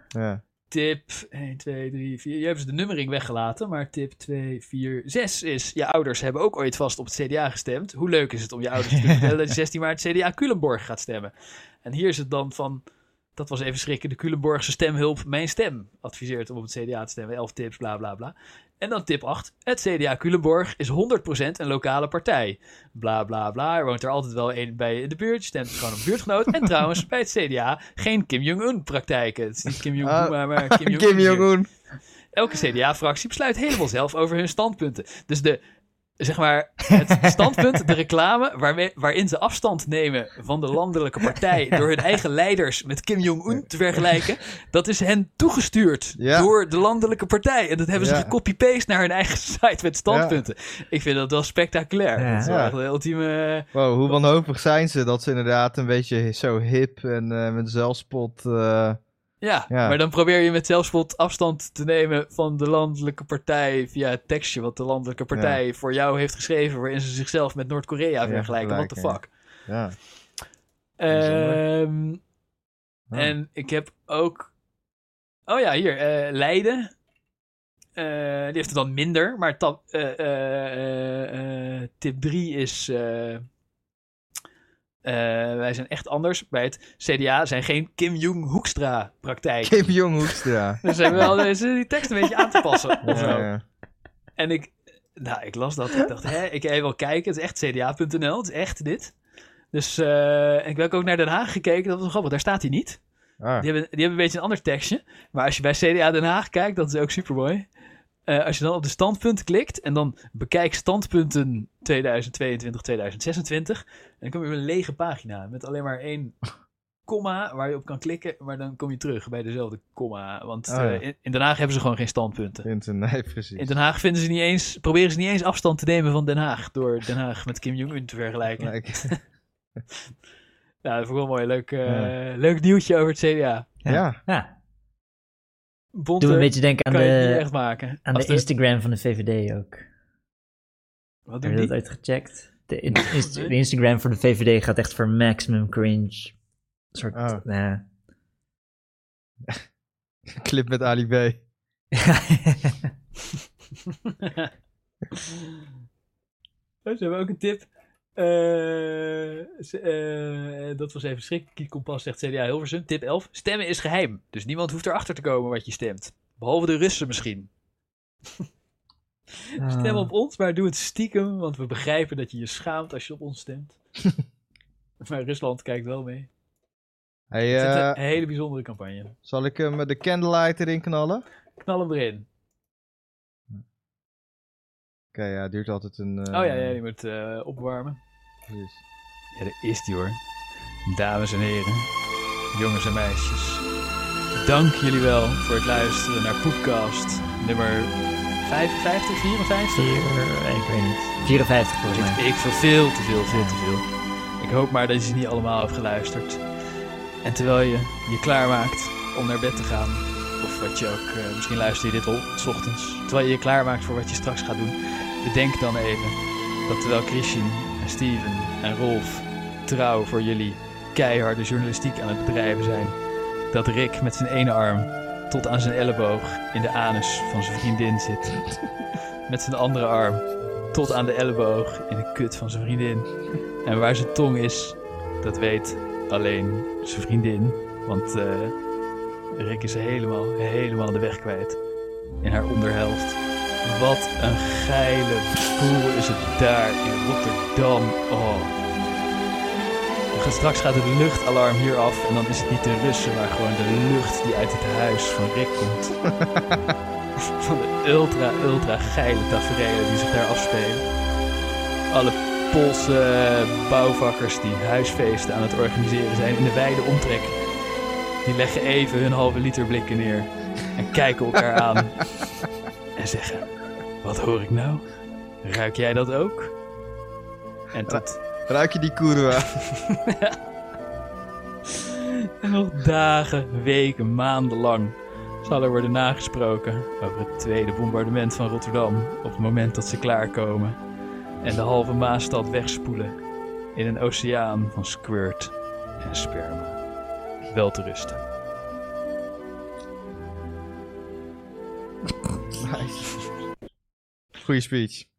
ja. Tip 1, 2, 3, 4. Hier hebben ze dus de nummering weggelaten, maar tip 2, 4, 6 is... Je ouders hebben ook ooit vast op het CDA gestemd. Hoe leuk is het om je ouders te kunnen vertellen dat je 16 maart CDA Culemborg gaat stemmen. En hier is het dan van... Dat was even schrikken, de Culemborgse stemhulp Mijn Stem adviseert om op het CDA te stemmen. 11 tips, bla bla bla. En dan tip 8. Het CDA Culemborg is 100% een lokale partij. Bla bla bla. Er woont er altijd wel één bij in de buurt. Je stemt gewoon op buurtgenoot. En trouwens, bij het CDA geen Kim Jong-un praktijken. Het is niet Kim Jong-un, Ah, maar, maar Kim Jong-un. Kim Jong-un. Elke CDA-fractie besluit helemaal zelf over hun standpunten. Dus de, zeg maar, het standpunt, de reclame waarmee, waarin ze afstand nemen van de landelijke partij door hun eigen leiders met Kim Jong-un te vergelijken, dat is hen toegestuurd Ja. door de landelijke partij. En dat hebben ze Ja. gecopy-paste naar hun eigen site met standpunten. Ik vind dat wel spectaculair. Ja. Dat is wel Ja. echt een ultieme... Wow, hoe wanhopig zijn ze dat ze inderdaad een beetje zo hip en eh, met zelfspot... eh, Ja, Ja. maar dan probeer je met zelfspot afstand te nemen van de landelijke partij via het tekstje wat de landelijke partij voor jou heeft geschreven, waarin ze zichzelf met Noord-Korea vergelijken. What the fuck. vergelijken, ja. Ehm, Oh. En ik heb ook. Oh ja, hier. eh, Leiden. Eh, die heeft het dan minder. Maar tap, eh, eh, eh, eh, tip 3 is. eh, eh, wij zijn echt anders. Bij het CDA zijn geen Kim Jong-Hoekstra-praktijk. Kim Jong-hoekstra. Dus ze hebben wel eh, ze die tekst een beetje aan te passen. Of zo. Ja, ja. En ik, nou, ik las dat. Ik dacht, hè, ik ga even wel kijken. Het is echt cda.nl. Het is echt dit. Dus eh, en ik heb ook naar Den Haag gekeken. Dat was wel grappig. Daar staat hij niet. Ah, Die hebben, die hebben een beetje een ander tekstje. Maar als je bij CDA Den Haag kijkt, dat is ook super mooi. als je dan op de standpunten klikt en dan bekijk standpunten 2022-2026. En dan kom je op een lege pagina met alleen maar één komma waar je op kan klikken. Maar dan kom je terug bij dezelfde komma. Want Oh ja. eh, in, in Den Haag hebben ze gewoon geen standpunten. vindt een- nee, precies. In Den Haag vinden ze niet eens, proberen ze niet eens afstand te nemen van Den Haag. Door Den Haag met Kim Jong-un te vergelijken. Nee, ik- Nou, dat vond ik wel mooi. Leuk, eh, leuk nieuwtje over het CDA. ja. Ja, doe Bonte me een beetje denken aan kan je het niet de, echt maken. aan de Als de- Instagram van de VVD ook. Wat Heb doen je dat die? ooit gecheckt? De, in- inst- de Instagram voor de VVD gaat echt voor maximum cringe. Een soort, Oh. nou, Clip met Ali B. Oh, ze hebben ook een tip. Eh, ze- eh, dat was even schrik. Kieskompas zegt CDA Hilversum. Tip 11. Stemmen is geheim. Dus niemand hoeft erachter te komen wat je stemt. Behalve de Russen misschien. Ah. Stem op ons, maar doe het stiekem. Want we begrijpen dat je je schaamt als je op ons stemt. maar Rusland kijkt wel mee. Hey, Het is eh, een hele bijzondere campagne. zal ik hem eh, de candlelight erin knallen? Oké, Knal hem erin. ja, het duurt altijd een... eh, Oh ja, ja, je moet eh, opwarmen. precies. Ja, daar is die hoor. Dames en heren, jongens en meisjes. Dank jullie wel voor het luisteren naar Poepcast nummer 55, 54. Vier, ik weet niet. 54 volgens mij. Ik veel, veel te veel, veel te veel. Ik hoop maar dat je ze niet allemaal hebt geluisterd. En terwijl je je klaarmaakt om naar bed te gaan, of wat je ook, eh, misschien luister je dit al 's ochtends, terwijl je je klaarmaakt voor wat je straks gaat doen, bedenk dan even dat terwijl Christian en Steven en Rolf trouw voor jullie keiharde journalistiek aan het bedrijven zijn, dat Rick met zijn ene arm tot aan zijn elleboog in de anus van zijn vriendin zit. Met zijn andere arm tot aan de elleboog in de kut van zijn vriendin. En waar zijn tong is, dat weet alleen zijn vriendin. Want eh, Rick is helemaal, helemaal de weg kwijt. In haar onderhelft. Wat een geile boel is het daar in Rotterdam. Oh. We gaan- Straks gaat het luchtalarm hier af en dan is het niet de Russen, maar gewoon de lucht die uit het huis van Rick komt van de ultra, ultra geile tafereelen die zich daar afspelen. Alle Poolse eh, bouwvakkers die huisfeesten aan het organiseren zijn in de wijde omtrek. Die leggen even hun halve liter blikken neer en kijken elkaar aan. En zeggen, wat hoor ik nou? Ruik jij dat ook? En tot Ruik je die kurwa? En nog dagen, weken, maanden lang zal er worden nagesproken over het tweede bombardement van Rotterdam op het moment dat ze klaarkomen en de halve Maasstad wegspoelen in een oceaan van squirt en sperma. Wel te rusten. Goeie speech.